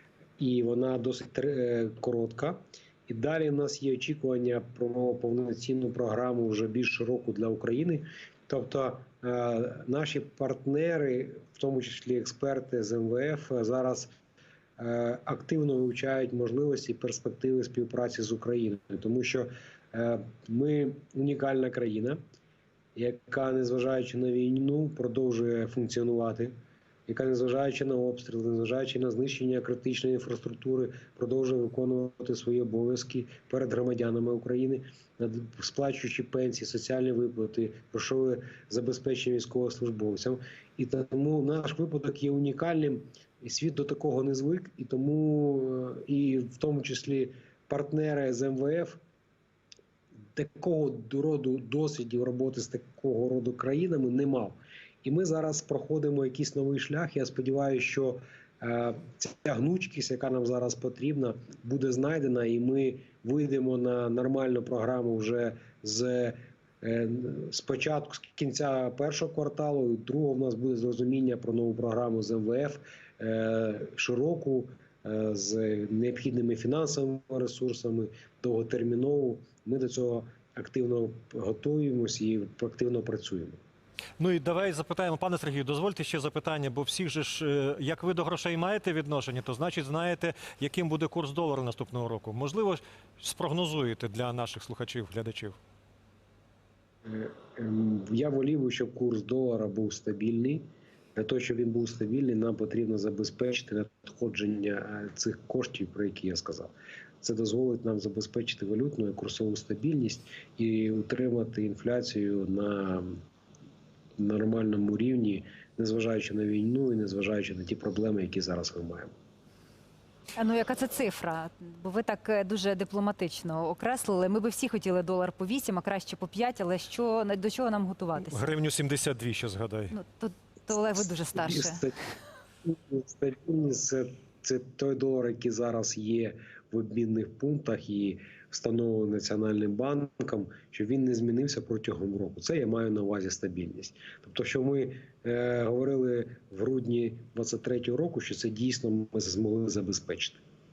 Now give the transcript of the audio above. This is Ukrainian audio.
і вона досить коротка. І далі в нас є очікування про повноцінну програму вже більш широку для України. Тобто наші партнери, в тому числі експерти з МВФ, зараз активно вивчають можливості і перспективи співпраці з Україною, тому що е, ми унікальна країна, яка, незважаючи на війну, продовжує функціонувати, яка, незважаючи на обстріли, незважаючи на знищення критичної інфраструктури, продовжує виконувати свої обов'язки перед громадянами України, сплачуючи пенсії, соціальні виплати, грошове забезпечення військовослужбовцям. І тому наш випадок є унікальним. І світ до такого не звик, і тому е, і в тому числі партнери з МВФ такого роду досвідів роботи з такого роду країнами не мав. І ми зараз проходимо якийсь новий шлях. Я сподіваюся, що е, ця гнучкість, яка нам зараз потрібна, буде знайдена, і ми вийдемо на нормальну програму вже з е, спочатку з кінця першого кварталу, другого в нас буде зрозуміння про нову програму з МВФ е, широку е, з необхідними фінансовими ресурсами, довготермінову. Ми до цього активно готуємось і активно працюємо. Ну і давай запитаємо, пане Сергію, дозвольте ще запитання, бо всіх же ж, е, як ви до грошей маєте відношення, то значить знаєте, яким буде курс долара наступного року. Можливо, спрогнозуєте для наших слухачів, глядачів. Е, ем, Я волів, щоб курс долара був стабільний. Для того, щоб він був стабільний, нам потрібно забезпечити надходження е, цих коштів, про які я сказав. Це дозволить нам забезпечити валютну і курсову стабільність і утримати інфляцію на нормальному рівні, незважаючи на війну і незважаючи на ті проблеми, які зараз ми маємо. А Ну, яка це цифра? Бо ви так е, дуже дипломатично окреслили. Ми би всі хотіли долар по 8, а краще по 5, але що до чого нам готуватися? Гривню 72, ще згадай. Ну то, то Олег, дуже старше. Стабільність це, це той долар, який зараз є в обмінних пунктах і встановлений Національним банком, що він не змінився протягом року. Це я маю на увазі стабільність. Тобто, що ми е, говорили в грудні 23-го року, що це дійсно ми змогли забезпечити.